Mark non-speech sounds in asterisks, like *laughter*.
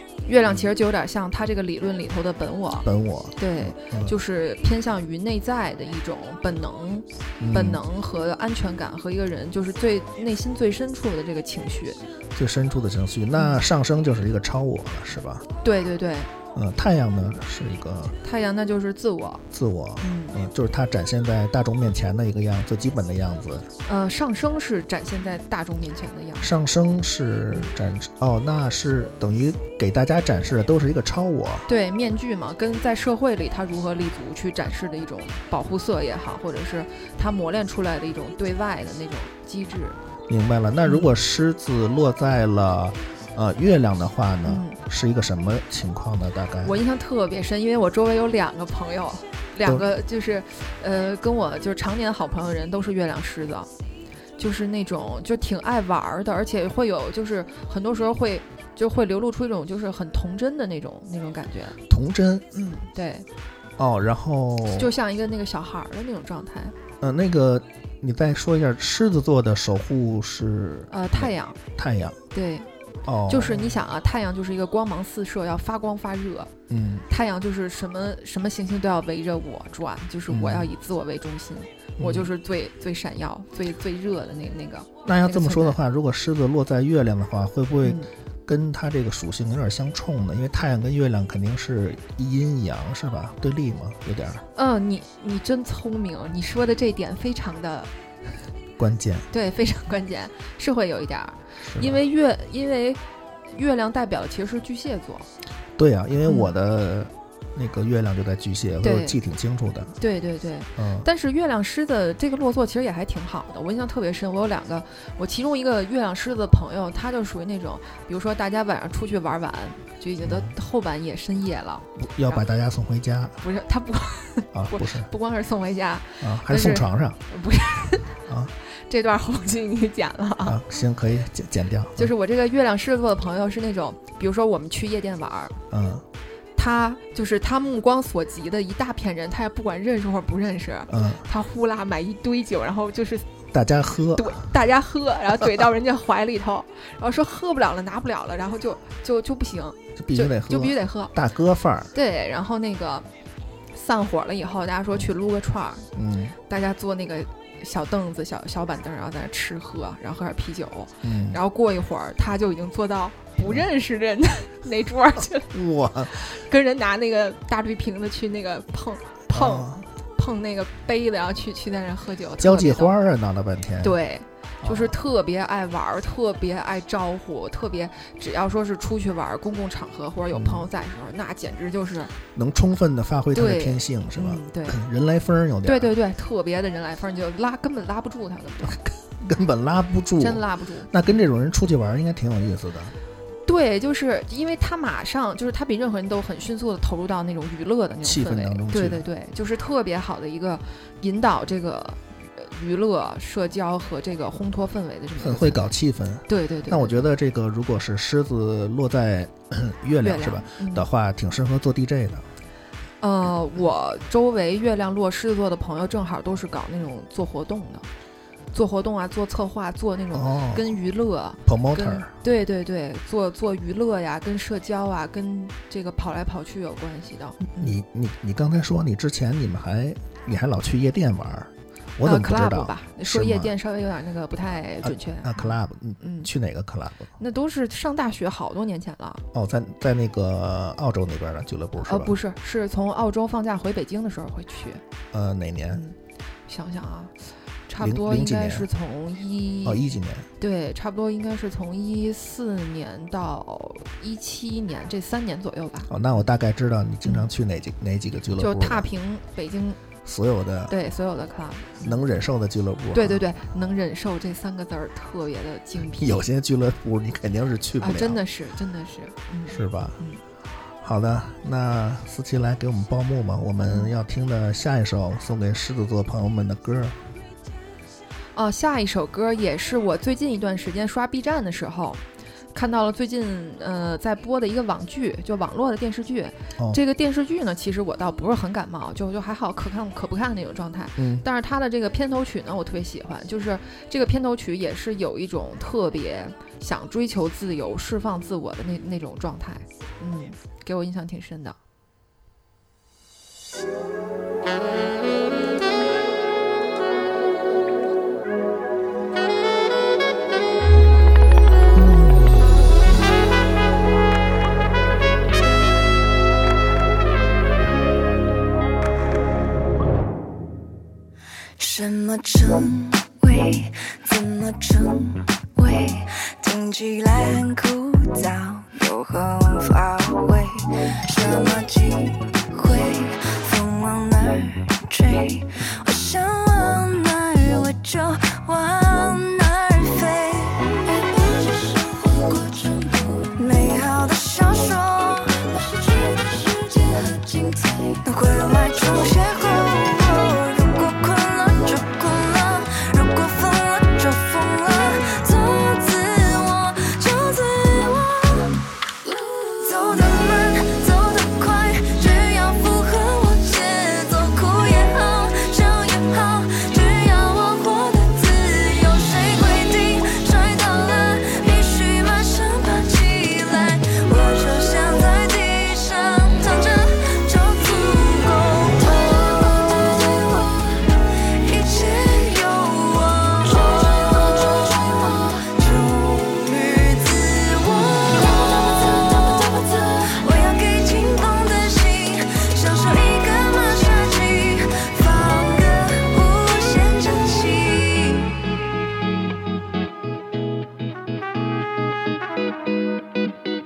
月亮其实就有点像他这个理论里头的本我，本我对，嗯就是偏向于内在的一种本能、嗯本能和安全感和一个人就是最内心最深处的这个情绪。嗯最深处的情绪，嗯那上升就是一个超我了，是吧？对对对，嗯，太阳呢是一个太阳那就是自我，自我，嗯嗯，就是它展现在大众面前的一个样，最基本的样子。呃，上升是展现在大众面前的样子。上升是展示，哦，那是等于给大家展示的都是一个超我，对面具嘛，跟在社会里他如何立足去展示的一种保护色也好，或者是他磨练出来的一种对外的那种机制。明白了？那嗯如果狮子落在了呃月亮的话呢，嗯，是一个什么情况呢？大概我印象特别深，因为我周围有两个朋友，两嗯个就是呃跟我就是常年好朋友的人都是月亮狮子，就是那种就挺爱玩儿的，而且会有就是很多时候会就会流露出一种就是很童真的那种那种感觉。童真嗯，对，哦，然后就像一个那个小孩儿的那种状态。呃那个你再说一下，狮子座的守护是呃，太阳，太阳对。哦，就是你想啊，太阳就是一个光芒四射，要发光发热。嗯，太阳就是什么什么行星都要围着我转，就是嗯我要以自我为中心，我就是最最闪耀、最最热的那那个。那要这么说的话，如果狮子落在月亮的话，会不会嗯跟它这个属性有点相冲呢？因为太阳跟月亮肯定是一阴一阳，是吧？对立嘛，有点儿嗯，你你真聪明，你说的这点非常的关键，对，非常关键，是会有一点儿，是吧因为月因为月亮代表的其实是巨蟹座，对啊，因为嗯我的那个月亮就在巨蟹，我对有记挺清楚的，对对对。嗯，但是月亮狮子这个落座其实也还挺好的，我印象特别深。我有两个，我其中一个月亮狮子的朋友，他就属于那种，比如说大家晚上出去玩完，就已经嗯都后半夜深夜了，要把大家送回家不是他不啊，我不是不光是送回家，啊，还是送但是床上这段后期你剪了啊。啊，行，可以剪剪掉，就是我这个月亮狮子座的朋友是那种，比如说我们去夜店玩儿，嗯他就是他目光所及的一大片人，他也不管认识或者不认识，嗯，他呼啦买一堆酒，然后就是大家喝，怼大家喝，然后怼到人家怀里头，然后说喝不了了，拿不了了，然后就就就不行，就必就须得喝就，必须得喝。大哥范儿，对，然后那个散伙了以后，大家说去撸个串儿，嗯大家坐那个小凳子、小小板凳，然后在那吃喝，然后喝点啤酒，嗯，然后过一会儿他就已经坐到不认识人的那桌儿去了，我跟人拿那个大绿瓶子去那个碰碰、碰那个杯子，然后去去在那喝酒，啊交特别际逗花。儿啊，闹了半天，对，啊，就是特别爱玩儿，特别爱招呼，特别只要说是出去玩儿，公共场合或者有朋友在的时候，那简直就是能充分的发挥他的对天性，是吧？ *clears throat* 嗯，对，人来疯儿有点对儿，对对，特别的人来疯，你就拉根本拉不住他，根本根本拉不住。真拉不住。那跟这种人出去玩儿应该挺有意思的。对，就是因为他马上就是他比任何人都很迅速的投入到那种娱乐的那种气氛氛围当中去对对对，就是特别好的一个引导这个呃娱乐、社交和这个烘托氛围的这么一个很会搞气氛。对对对，那我觉得这个如果是狮子落在 *coughs* 月亮是吧嗯的话，挺适合做 DJ 的。呃，我周围月亮落狮子座的朋友，正好都是搞那种做活动的，做活动啊，做策划，做那种哦跟娱乐，啊跟，promoter 对对对，做做娱乐呀，跟社交啊，跟这个跑来跑去有关系的。嗯你你你刚才说你之前你们还你还老去夜店玩儿，我怎么不呃知道？club 吧，说是夜吗店稍微有点那个不太准确。啊？club，你嗯，去哪个 club？那都是上大学好多年前了，哦，在在那个澳洲那边的俱乐部是呃，吧？不是，是从澳洲放假回北京的时候会去。呃，哪年？嗯，想想啊，差不零多零应几该年是从一哦，一几年？对，差不多应该是从一四年到一七年这三年左右吧，哦，那我大概知道你经常去哪几哪几个俱乐嗯就部了，啊踏平北京所有的对所有的 club。能忍受的俱乐部。对对，对，能忍受这三个字儿特别的精 *laughs* 辟，有些俱乐部你肯定是去不啊了，，真的是真的是，嗯，是吧？嗯好的，那思琪来给我们报幕嘛，我们要听的下一首送给狮子座朋友们的歌儿，哦，下一首歌也是我最近一段时间刷 B 站的时候。看到了最近呃在播的一个网剧，就网络的电视剧。哦这个电视剧呢，其实我倒不是很感冒，就就还好，可看可不看那种状态。嗯，但是它的这个片头曲呢，我特别喜欢，就是这个片头曲也是有一种特别想追求自由、释放自我的那那种状态，嗯，给我印象挺深的。什么称谓？怎么称谓？听起来很枯燥，又很乏味。什么机会？风往哪儿吹？我想往哪儿，我就往哪儿飞。美好的小说，能回到哪种邂逅？如果困了就困了，如果疯了就疯了，做自我，就自我。走得慢，走得快，只要符合我节奏，哭也好，笑也好，只要我活得自由，谁规定摔倒了必须马上爬起来？我就想在地上躺着就足够。一切有我，忠于自我。我要给紧绷的心，享受一个马杀鸡，放个无限真情。